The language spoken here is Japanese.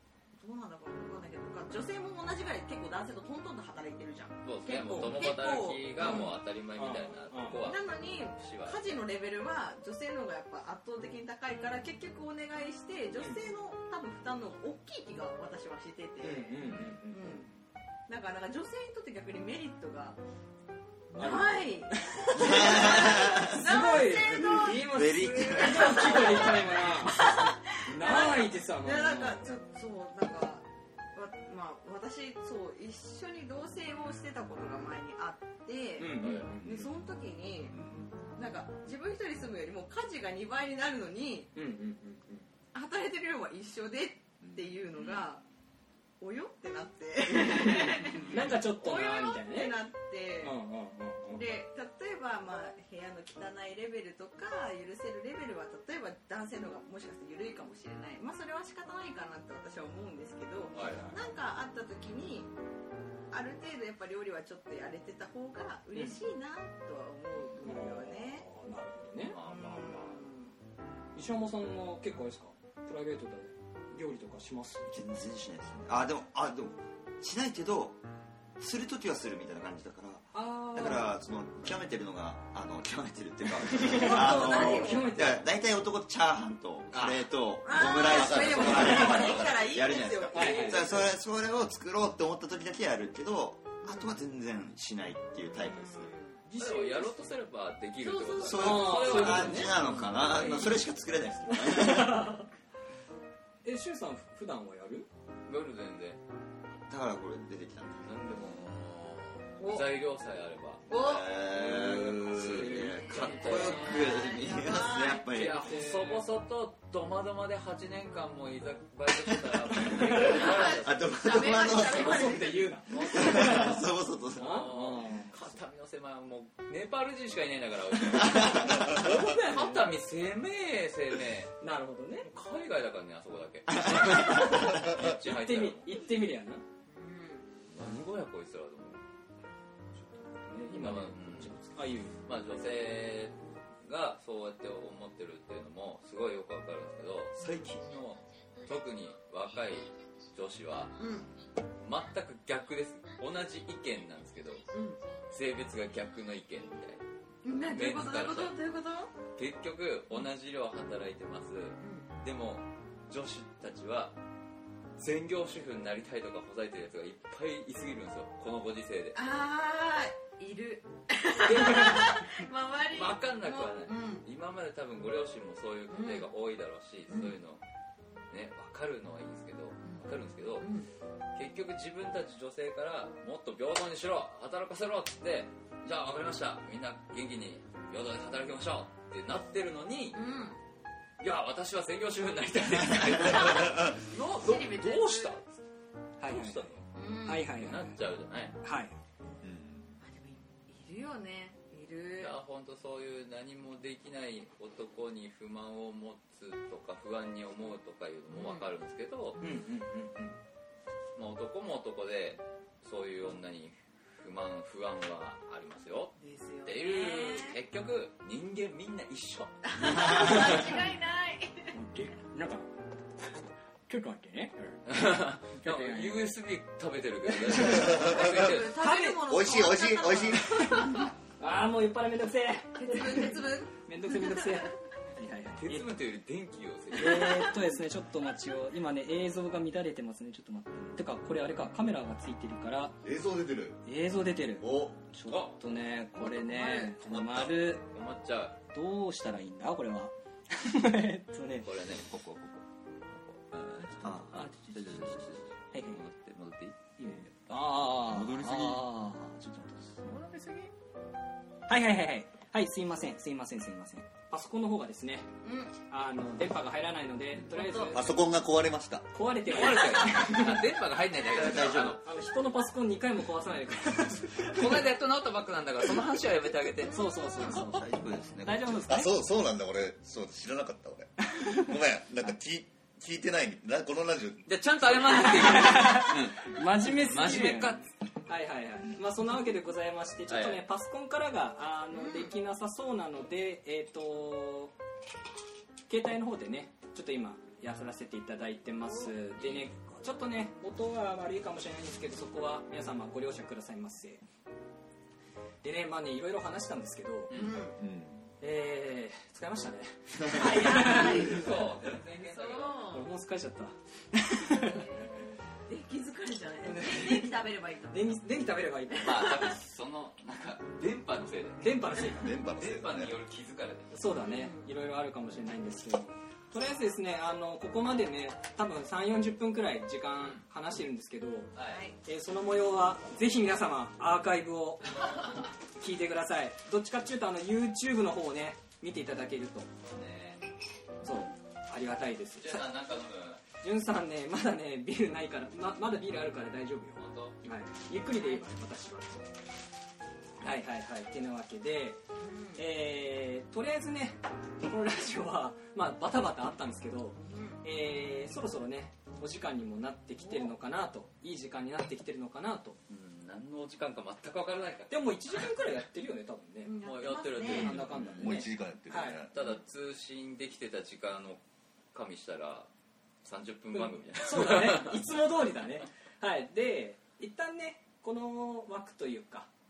どうなんだか分かんないけどなんか女性も同じぐらい結構男性とトントンと働いてるじゃんそうですね。もう共働きがもう当たり前みたいなとこはな、のに節は。家事のレベルは女性の方がやっぱ圧倒的に高いから結局お願いして女性の多分負担の方が大きい気が私はしてうて、んうんうんううんんだからなんか女性にとって逆にメリットがなるない すごい男性の今ベリーすげえ聞こえた今なないってさもいやなんかちょそうなんかわまあ私そう一緒に同棲をしてたことが前にあって、うんうんでその時になんか自分一人住むよりも家事が2倍になるのにうんうんうん働いてる量は一緒でっていうのが、およってなってうんなんかちょっとおよなみたっいなてねなってうんうんうんうんで例えば、まあ、部屋の汚いレベルとか許せるレベルは例えば男性の方がもしかして緩いかもしれない、まあ、それは仕方ないかなって私は思うんですけどはいなんかあった時にある程度やっぱ料理はちょっとやれてた方が嬉しいなとは思うよね。あーなるほどねまあまあま石山さんは結構あれですかプライベートで料理とかします全然しないですねあでもあでもしないけどする時はするみたいな感じだからあだからその極めてるのがあの極めてるっていうかあの何を極めてだから大体男チャーハンとカレーとオムライスあとーかでもそれできたらいいですよやるじゃないですかはいはだいからそれそれを作ろうって思った時だけやるけどあとは全然しないっていうタイプですね自それをやろうとすればできるってことだねそういうあーそういう感じなのかなうんまあそれしか作れないですけどねえしゅうさん普段はやる夜全然だからこれ出てきたんだ何でもお材料さえあればおえーかっこよく見えますねやっぱいりや細々とドマドマで8年間も居酒バイトしてたらあとドマの嘘って言うなそこそこそうあ肩身の狭いもうネパール人しかいないんだ から俺肩身狭え狭えあなるほどね海外だからねあそ こだけ一行入っったてらみ行ってみりゃな何語やこいつらと思う今ねうんあいうまあ女性がそうやって思ってるっていうのもすごいよくわかるんです最けど近もう特に若い女子はうんうん全く逆です同じ意見なんですけど性別が逆の意見みたいなうんなどういうことどういうことどうい結うこと局同じ量働いてますでも女子たちは専業主婦になりたいとかほざいてるやつがいっぱいいすぎるんですよこのご時世でああいる周りわかんなくはないうん今まで多分ご両親もそういう家庭が多いだろうし、うんそういうのね分かるのはいいんですけど分かるんですけど、うん結局自分たち女性からもっと平等にしろ働かせろっつってじゃあ分かりましたみんな元気に平等に働きましょうってなってるのに、うんいや私は専業主婦になりたい ですなど尻滅裂どうしたはいどうしたのうんはいはいってはないっちゃうじゃないはいあでもいるよねいいるや本当そういう何もできない男に不満を持つとか不安に思うとかいうのも分かるんですけど、うんうんうんまあ、男も男でそういう女に不満不安はありますよですよっていうね結局人間みんな 一緒間違いないうんなんかちょっと待って ねちょっとね USB 食べてるけど 大丈夫食べるもの美味しい美味しい美味しいああもう酔っ払いめんどくせえ鉄分鉄分めんどくせえめんどくせえはいはいはい鉄分というより電気を摂取えーっとですね、ちょっとお待ちを、今ね、映像が乱れてますね、ちょっと待って。てか、これあれか、カメラがついてるから、映像出てる映像出てる。おちょっとね、これね、困る。困っちゃうどうしたらいいんだこれは。 えっとね、これねここここここあああちょっとちょっとちょっとちょっはいと戻って戻っていいああ、戻りすぎあーちょっと待って戻りすぎはいはいはいはい。はい、すいません、すいません、すいません。パソコンの方がですね、あの、電波が入らないので、とりあえず、本パソコンが壊れました壊れては壊いれる。たよあ電波が入んないんだから大丈夫あの、人のパソコン2回も壊さないでください。この間やっと治ったばっかなんだからその話はやめてあげてそうそうそうそう。大丈夫ですね大丈夫ですか、あね、そうそうなんだ俺そう知らなかった 俺ごめんなんか聞い聞いてないラこのラジオじゃあちゃんと謝んなきゃいけない真面目すぎる真面目かっつってはいはいはいまあそんなわけでございましてちょっとね、はいはいパソコンからがあの、うんできなさそうなのでえっ、と携帯の方でねちょっと今やらせていただいてますでねちょっとね音は悪いかもしれないんですけどそこは皆様ご了承くださいませでねまあねいろいろ話したんですけど、うんうんえー、使いましたね早い そう全然そだけど俺うもう疲れちゃった電気疲れじゃない電気食べればいいと思う電気電気食べればいいまあ多分そのなんか電波のせいだよ電波のせいか電波のせ電い波だにねよる気づかれだよそうだね、いろいろあるかもしれないんですけど、とりあえずですね、あのここまでね、多分3、40分くらい時間話してるんですけど、はいえーその模様はぜひ皆様、アーカイブを聞いてください。どっちかっていうと、あの YouTube の方をね、見ていただけると、ねそう、ありがたいです。じゃさあなんか飲むじゅんさんね、まだね、ビールないから、ままだビールあるから大丈夫よ。本当はい、ゆっくりでいいわね、私は。はいはいはいってなわけで、えーとりあえずねこのラジオは、まあ、バタバタあったんですけど、えーそろそろねお時間にもなってきてるのかなといい時間になってきてるのかなとうん何のお時間か全く分からないからでも1時間くらいやってるよね多分ね、うんもうやってるやってるなんだかんだでねもう1時間やってるよね、はただ通信できてた時間の加味したら30分番組じゃないそうだねいつも通りだねはいで一旦ねこの枠というか